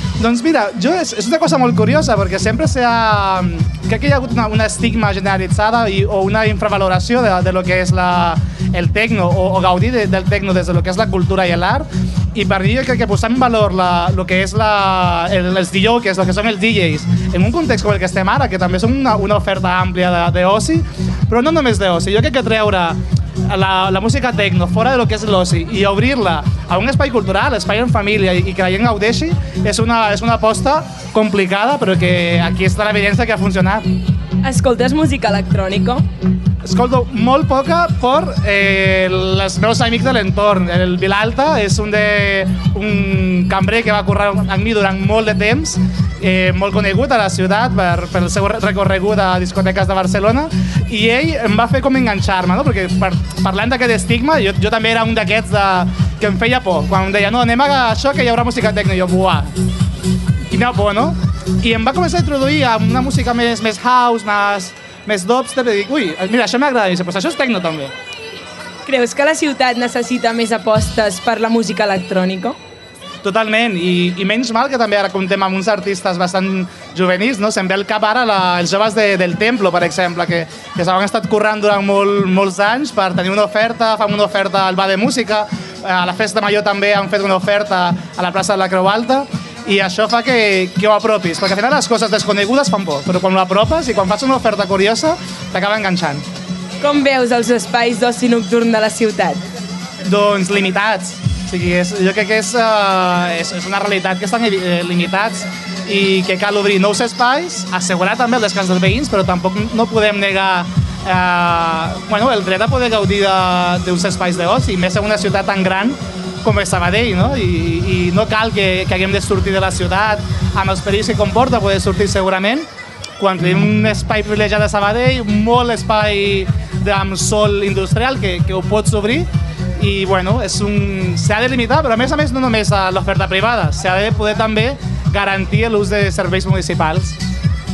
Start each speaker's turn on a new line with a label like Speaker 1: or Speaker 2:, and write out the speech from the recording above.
Speaker 1: Doncs mira, jo és, és una cosa molt curiosa, perquè sempre s'ha... Crec que hi ha hagut una, una estigma generalitzada i, o una infravaloració de, de lo que és la, el tecno, o, o gaudir de, del tecno des de lo que és la cultura i l'art, i per mi jo crec que posar en valor la, lo que és la, el, els DJs, lo que són els DJs, en un context com el que estem ara, que també són una, una oferta àmplia de- d'oci, però no només d'oci, jo crec que treure la, la música tecno fora de lo que és l'oci i obrir-la a un espai cultural, espai en família i que la gent gaudeixi és una, és una aposta complicada però que aquí està l'evidència que ha funcionat.
Speaker 2: Escoltes música electrònica?
Speaker 1: Escolto molt poca per eh, els meus amics de l'entorn. El Vilalta és un, de, un cambrer que va currar amb mi durant molt de temps, eh, molt conegut a la ciutat per, pel seu recorregut a discoteques de Barcelona, i ell em va fer com enganxar-me, no? perquè per, parlant d'aquest estigma, jo, jo també era un d'aquests de, que em feia por. Quan em deia, no, anem a això que hi haurà música tecno, jo, buah, quina por, no? I em va començar a introduir a una música més, més house, més, més dubstep, i dic, ui, mira, això m'agrada, i dic, pues això és tecno també.
Speaker 2: Creus que la ciutat necessita més apostes per la música electrònica?
Speaker 1: Totalment, I, i menys mal que també ara comptem amb uns artistes bastant juvenils, no? Se'm ve al cap ara la, els joves de, del Templo, per exemple, que, que s'han estat currant durant molt, molts anys per tenir una oferta, fan una oferta al bar de música, eh, a la Festa Major també han fet una oferta a la plaça de la Creu Alta, i això fa que, que ho apropis, perquè al final les coses desconegudes fan por, però quan ho apropes i quan fas una oferta curiosa, t'acaba enganxant.
Speaker 2: Com veus els espais d'oci nocturn de la ciutat?
Speaker 1: Doncs limitats. O sigui, és, jo crec que és, uh, és, és una realitat que estan eh, limitats i que cal obrir nous espais, assegurar també el descans dels veïns, però tampoc no podem negar eh, bueno, el dret a poder gaudir de- d'uns espais d'oci, més en una ciutat tan gran com a Sabadell, no? I, i no cal que, que haguem de sortir de la ciutat amb els perills que comporta poder sortir segurament, quan tenim un espai privilegiat a Sabadell, molt espai de- amb sol industrial que, que ho pots obrir i bueno, és un... s'ha de limitar, però a més a més no només a l'oferta privada, s'ha de poder també garantir l'ús de serveis municipals.